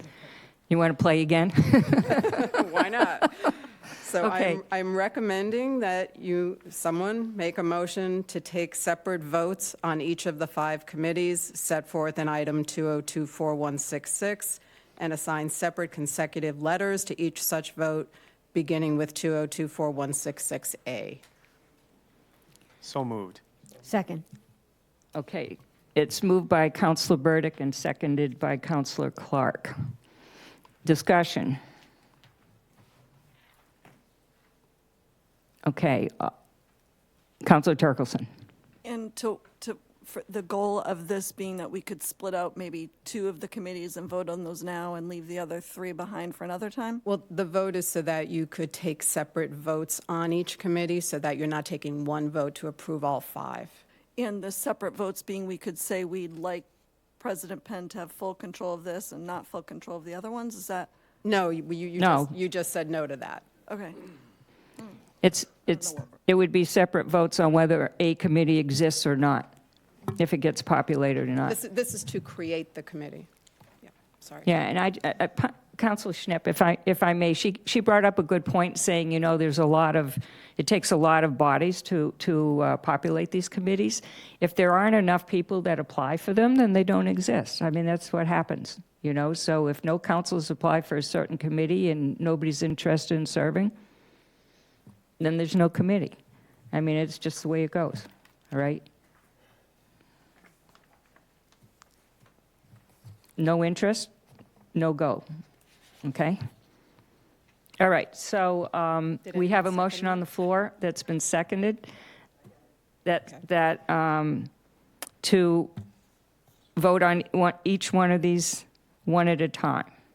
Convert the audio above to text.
You want to play again? Why not? So Okay. I'm, I'm recommending that you, someone make a motion to take separate votes on each of the five committees set forth in item 2024166 and assign separate consecutive letters to each such vote, beginning with 2024166A. So moved. Second. Okay, it's moved by Counselor Burdick and seconded by Counselor Clark. Discussion. Okay, uh, Counselor Turkelson. And to, to, for the goal of this being that we could split out maybe two of the committees and vote on those now and leave the other three behind for another time? Well, the vote is so that you could take separate votes on each committee, so that you're not taking one vote to approve all five. And the separate votes being, we could say we'd like President Penn to have full control of this and not full control of the other ones, is that, No, you, you you No. just, you just said no to that. okay. It's, it's, it would be separate votes on whether a committee exists or not, if it gets populated or not. This, this is to create the committee. Yeah, sorry. Yeah, and I, I- I- Pa- Counselor Schnapp, if I, if I may, she, she brought up a good point, saying, you know, there's a lot of, it takes a lot of bodies to, to uh, populate these committees. If there aren't enough people that apply for them, then they don't exist. I mean, that's what happens, you know? So if no councils apply for a certain committee and nobody's interested in serving, then there's no committee. I mean, it's just the way it goes, all right? No interest, no go. Okay? All right, so um, we have a motion on the floor that's been seconded that, that, um, to vote on one- each one of these one at a time,